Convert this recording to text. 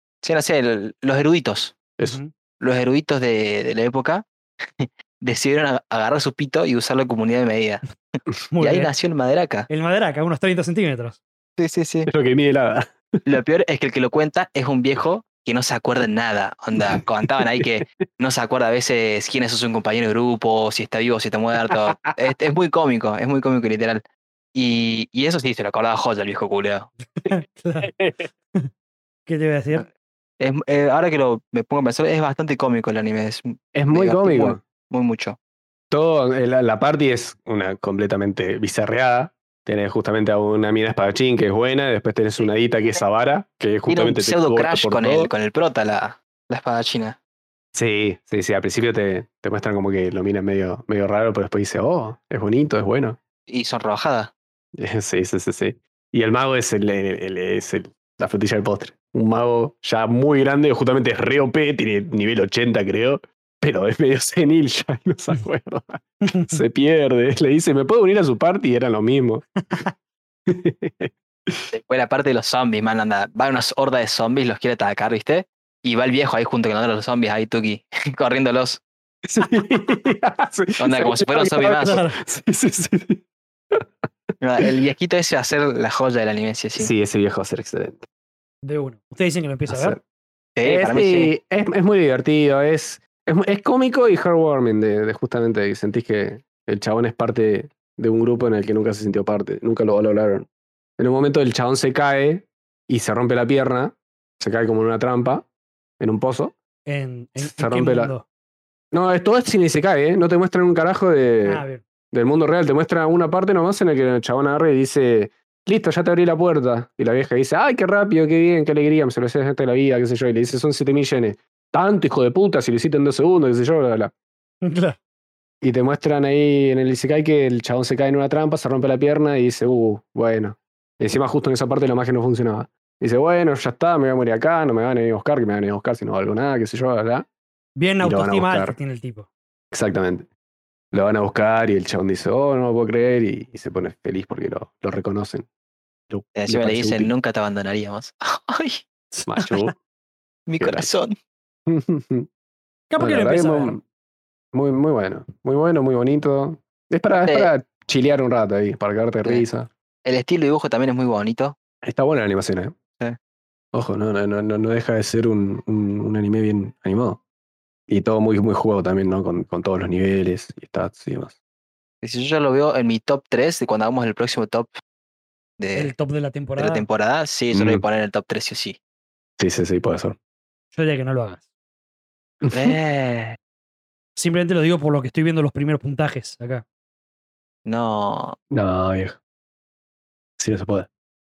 Sí, no sé, el- los eruditos. Eso. Ujú. Los eruditos de, de la época decidieron a- agarrar su pito y usarlo como unidad de medida. Muy y ahí bien. nació el maderaca. El Madaraca, unos 30 centímetros. Sí, sí, sí. Es lo que mide la hada. Lo peor es que el que lo cuenta es un viejo que no se acuerda en nada. Onda, contaban ahí que no se acuerda a veces quién es su compañero de grupo, si está vivo, si está muerto. Es, es muy cómico, es muy cómico, literal. Y, y eso sí, se lo acordaba joya el viejo culeo. Claro. ¿Qué te voy a decir? Es, eh, ahora que lo me pongo a pensar, es bastante cómico el anime, es m- Es muy Diga, cómico. muy mucho. Todo, eh, la, la party es una completamente bizarreada. Tenés justamente a una mina espadachín que es buena, y después tenés una dita que es avara, que Tiene un justamente te pseudo corta crash por con todo. el, con el prota, la, la espadachina. Sí, sí, sí. Al principio te, te muestran como que lo miran medio, medio raro, pero después dice, oh, es bonito, es bueno. Y sonrojada. Sí, sí, sí, sí. Y el mago es, el, el- el- es el- la frutilla del postre. Un mago ya muy grande, justamente es re OP, tiene nivel 80 creo, pero es medio senil ya, y no se acuerda. Ah, Se pierde. Le dice, ¿me puedo unir a su party? Y era lo mismo. Después la parte de los zombies, man, anda. Va una horda de zombies, los quiere atacar, ¿viste? Y va el viejo ahí junto con otros los zombies, ahí Tuki, corriéndolos. Sí. Onda, como si fuera un zombie más. Claro. Sí, sí, sí. No, El viejito ese va a ser la joya del anime, sí, sí. Sí, ese viejo va a ser excelente. De uno. Ustedes dicen que lo empieza a ver. Sí, Eh, para mí sí, sí. Es, es muy divertido, es, es, mu- es cómico y heartwarming de, de justamente que sentís que el chabón es parte de un grupo en el que nunca se sintió parte, nunca lo valoraron. En un momento el chabón se cae y se rompe la pierna, se cae como en una trampa, en un pozo. En, en, Se en qué rompe la- mundo? No, es todo es cine se cae, ¿eh? no te muestran un carajo de, Ah, bien. del mundo real, te muestra una parte nomás en la que el chabón agarra y dice, listo, ya te abrí la puerta. Y la vieja dice, ay, qué rápido, qué bien, qué alegría, me se lo haces de la vida, qué sé yo. Y le dice, son 7 mil yenes. Tanto, hijo de puta, si lo hiciste en dos segundos, qué sé yo, bla, bla, bla. Claro. Y te muestran ahí en el Isekai que el chabón se cae en una trampa, se rompe la pierna y dice, uh, bueno. Y encima justo en esa parte la magia no funcionaba. Dice, bueno, ya está, me voy a morir acá, no me van a venir a buscar, que me van a venir a buscar si no valgo nada, qué sé yo, bla, bla. Bien Y lo van a autoestima buscar. alta tiene el tipo. Exactamente. Lo van a buscar y el chabón dice, oh, no lo puedo creer, y, y se pone feliz porque lo, lo reconocen. Lo- Y Encima le parece dicen, útil. nunca te abandonaríamos. Ay, Macho. mi Qué grande. corazón. No, Capaz que lo la verdad que empieza a ver. muy, muy, muy bueno. Muy bueno, muy bonito. Es para, es Sí. para chilear un rato ahí, para quedarte Sí. risa. El estilo de dibujo también es muy bonito. Está buena la animación, ¿eh? Sí. Ojo, no, no, no, no no deja de ser un, un, un anime bien animado. Y todo muy, muy jugado también, ¿no? Con, con todos los niveles y stats y demás. Y si yo ya lo veo en mi top 3, de cuando hagamos el próximo top de, El top Eh, de la de temporada. la temporada, sí, yo lo voy a Mm. poner en el top 3 sí o sí. Sí, sí, sí, puede ser. Yo diría que no lo hagas. Eh, Simplemente lo digo por lo que estoy viendo los primeros puntajes acá. no, No, viejo. Así no se puede.